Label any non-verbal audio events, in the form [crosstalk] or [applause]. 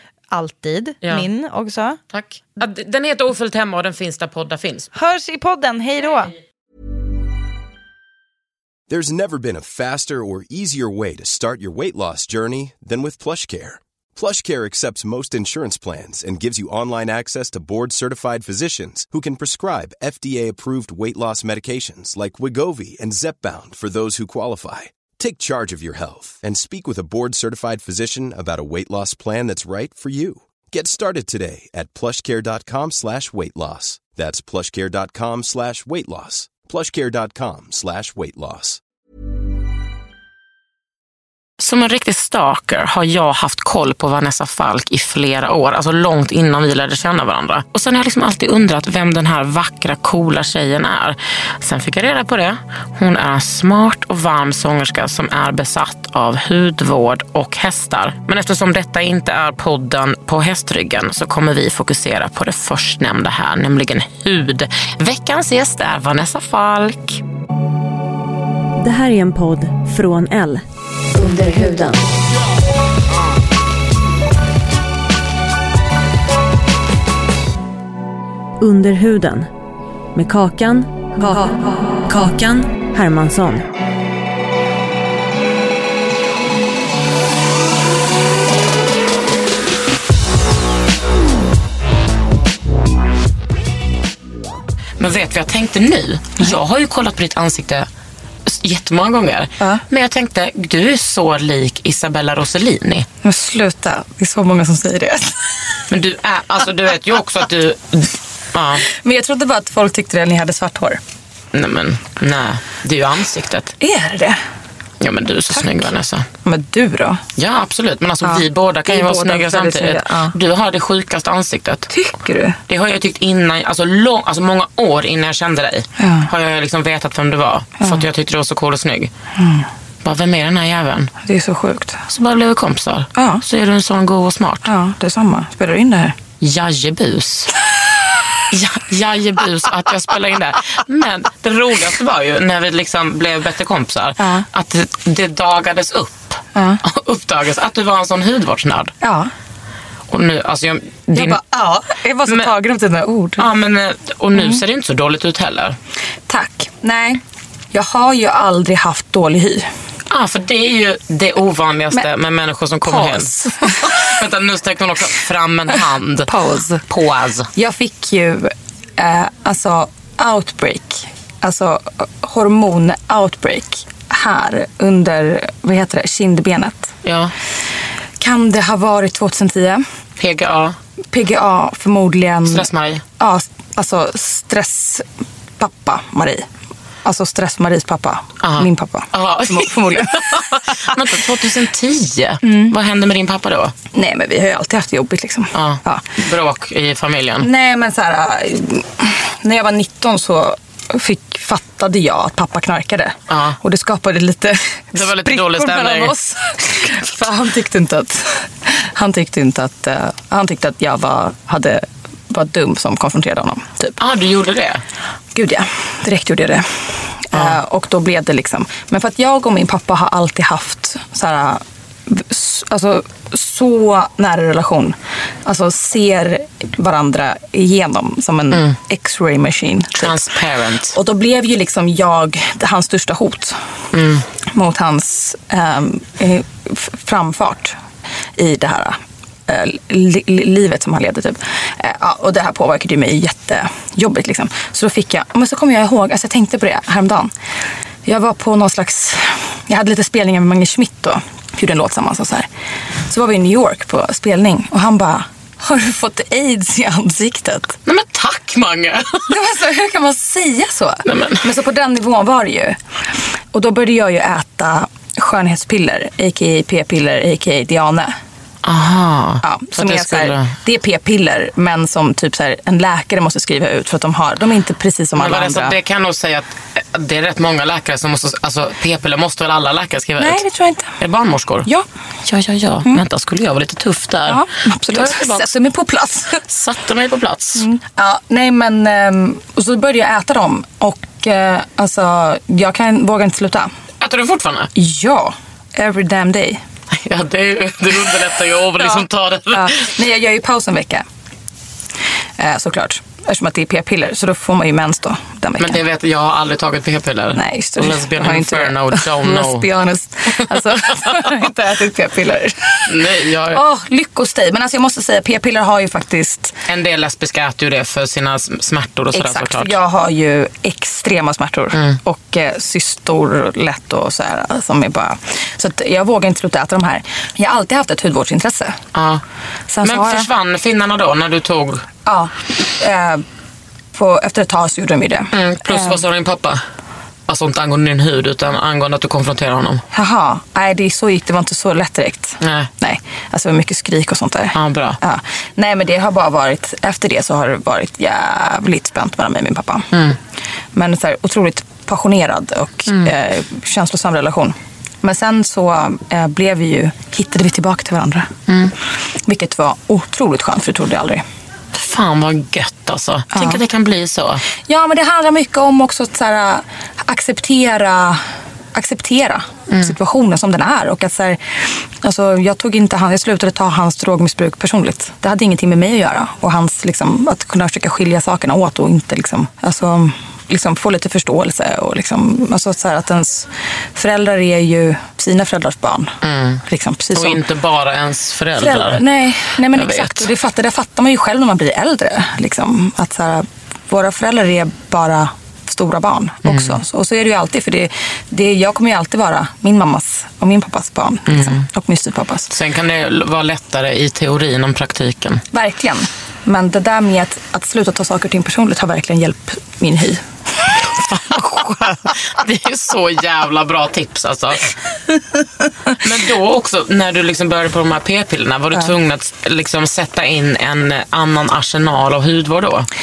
alltid, Ja. min också. Tack. Ja, d- Den heter Ofullt hemma och den finns där poddar finns. Hörs i podden, hej då! There's never been a faster or easier way to start your weight loss journey than with PlushCare. PlushCare accepts most insurance plans and gives you online access to board-certified physicians who can prescribe FDA-approved weight loss medications like Wigovi and Zepbound for those who qualify. Take charge of your health and speak with a board-certified physician about a weight loss plan that's right for you. Get started today at plushcare.com slash weight loss. That's plushcare.com slash weight loss. plushcare.com slash weight loss. Som en riktig stalker har jag haft koll på Vanessa Falk i flera år, alltså långt innan vi lärde känna varandra. Och sen har jag liksom alltid undrat vem den här vackra, coola tjejen är. Sen fick jag reda på det. Hon är en smart och varm sångerska som är besatt av hudvård och hästar. Men eftersom detta inte är podden på hästryggen så kommer vi fokusera på det förstnämnda här, nämligen hud. Veckans gäst är Vanessa Falk. Det här är en podd från L. Under huden. Under huden. Med Kakan. Ka- kakan Hermansson. Men vet du vad jag tänkte nu? Jag har ju kollat på ditt ansikte s- jättemånga gånger. Men jag tänkte, du är så lik Isabella Rossellini. Men sluta, det är så många som säger det. [laughs] Men du är, alltså du vet ju också att du... Ja, Men jag trodde bara att folk tyckte det när ni hade svart hår. nej men nej. Det är ju ansiktet. Är det Ja men du är så snygg Vanessa. Men du då? Ja absolut, men alltså Ja. vi båda kan Vi ju vara båda snygga väldigt samtidigt. snygga, ja. Du har det sjukaste ansiktet. Tycker du? Det har jag tyckt innan, alltså, lång, alltså många år innan jag kände dig. Ja. Har jag liksom vetat vem du var. För att jag tyckte du var så cool och snygg. Mm. Bara, vem är den här jäveln? Det är så sjukt. Så bara blev vi kompisar. Ja. Så är du en sån god och smart. Ja, det är samma. Spelar du in det här? [laughs] Jajebus. Ja, jajebus att jag spelar in det. Men det roligaste var ju när vi liksom blev bättre kompisar. Ja. Att det, det dagades upp. [laughs] Ja. Uppdagades att du var en sån hudvårdsnörd. Ja. Och nu, alltså jag, din, Jag bara, mm. ja. Jag var så Men- tagen av dina ord. ja, men, eh, och Mm. nu ser det inte så dåligt ut heller. Tack. Nej, jag har ju aldrig haft dålig hy. Ja, för det är ju det ovanligaste Men- med människor som kommer Paus. hem. [laughs] Vänta, nu sträckte hon också fram en hand. Paus. Pause. Jag fick ju eh, alltså outbreak, alltså hormon-outbreak här under, vad heter det, kindbenet. Ja, Kan det ha varit 2010? PGA, PGA förmodligen. stressmaj. Ja, s- alltså stresspappa Marie. Alltså stress-Maries pappa. Aha. Min pappa. Ja. Förmo- Förmodligen. [laughs] Mm. Vänta, 2010? Vad hände med din pappa då? Nej men vi har ju alltid haft det jobbigt liksom. Ja. Ja. Bråk i familjen. Nej men så här, äh, när jag var 19 så fick, fattade jag att pappa knarkade. Ja. Och det skapade lite Ah. Det var lite sprickor dålig stämning. mellan oss. [laughs] För han tyckte inte att, han tyckte inte att, eh, han tyckte att jag var, hade, var dum som konfronterade honom. Typ. Ja, ah, du gjorde det? Gud ja, direkt gjorde jag det. Eh, och då blev det liksom, men för att jag och min pappa har alltid haft så här, v- s- alltså, så nära relation. Alltså ser varandra igenom som en x-ray machine. typ. Transparent. Och då blev ju liksom jag hans största hot mot hans ehm, eh, f- framfart i det här eh, li- li- livet som han levde. Typ. Eh, ja, och det här påverkade ju mig jättejobbigt. Liksom. Så då fick jag, men så kommer jag ihåg, alltså jag tänkte på det häromdagen. Jag var på någon slags, jag hade lite spelningar med Mange Schmidt då. Vi gjorde en låt tillsammans och så här. Så var vi i New York på spelning och han bara, har du fått aids i ansiktet? Nej men tack Mange! Det var så, alltså, hur kan man säga så? Nej, men. så på den nivån var det ju. Och då började jag ju äta skönhetspiller, a.k.a. p-piller, a.k.a. Diane. Ja, Aha. Ja, Så som att är det så här, skulle- det är p-piller, men som typ så här, en läkare måste skriva ut för att de har, de är inte precis som Men alla vad det, andra. så det kan jag nog säga att eh, det är rätt många läkare som måste, alltså p-piller måste väl alla läkare skriva Nej, ut? det tror jag inte. Är det barnmorskor? Ja, Mm. ja, ja. ja. Vänta, skulle jag vara lite tuff där? ja Jag absolut. Alltså, är Mm. tillbaka. Sätter mig på plats. Satte mig på plats. Ja, nej men, ehm, och så började jag äta dem och eh, alltså, jag kan, vågar inte sluta. Äter du fortfarande? Ja, every damn day. Ja, det, är ju- det underlättar ju att liksom ta det. Ja. Nej, jag gör ju paus en vecka. Eh, såklart. Eftersom att det är p-piller, så då får man ju mens då den veckan. Men det vet jag, jag har aldrig tagit p-piller. Nej, just det. Och Lesbian Jag har inte det. Inferno, [laughs] don't Let's know. be honest. Alltså, [laughs] jag har inte ätit p-piller. Nej, jag, [laughs] Åh, lyckosteg. Men alltså, jag måste säga, p-piller har ju faktiskt... En del lesbiska äter ju det för sina sm- smärtor och sådär Exakt, såklart. Mm. för jag har ju extrema smärtor och eh, cystor lätt och så här som är bara... Så att jag vågar inte sluta äta de här. Jag har alltid haft ett hudvårdsintresse. Ja. Sen så Men har jag- försvann finnarna då när du tog? Ja. Eh, på, efter ett tag så gjorde de ju det. mm, Plus vad sa din pappa? Alltså inte angående din hud utan angående att du konfronterar honom. Jaha, nej det är så gick det var inte så lätt direkt. Nej. Nej, alltså det var mycket skrik och sånt där. Ja, bra. Ja. Nej men det har bara varit, efter det så har det varit jävligt spänt mellan mig och min pappa. Mm. Men så här, otroligt passionerad och eh, känslosam relation. Men sen så eh, blev vi ju, hittade vi tillbaka till varandra. Mm. Vilket var otroligt skönt för det trodde jag aldrig. Fan vad gött alltså. Tänk att det kan bli så. Ja, men det handlar mycket om också att så här, acceptera, acceptera situationen som den är. Och att, så här, alltså, jag, tog inte han, jag slutade ta hans drogmissbruk personligt. Det hade ingenting med mig att göra. Och hans, liksom, att kunna försöka skilja sakerna åt och inte liksom, alltså, liksom, få lite förståelse. Och, liksom, alltså, så här, att ens föräldrar är ju sina föräldrars barn. Liksom, precis Och som- inte bara ens föräldrar. Nej, nej men Jag exakt. vet. Och det fattar, det fattar man ju själv när man blir äldre. Liksom. Att så här, våra föräldrar är bara stora barn Mm. också. Så- Och så är det ju alltid. För det, det, jag kommer ju alltid vara min mammas och min pappas barn. Mm. Liksom. Och min styvpappas. Sen kan det l- vara lättare i teorin än praktiken. Verkligen. Men det där med att, att sluta ta saker och ting personligt har verkligen hjälpt min hy. Det är så jävla bra tips alltså. Men då också, när du liksom började på de här p-pillerna, var du tvungen att liksom sätta in en annan arsenal av hudvård då?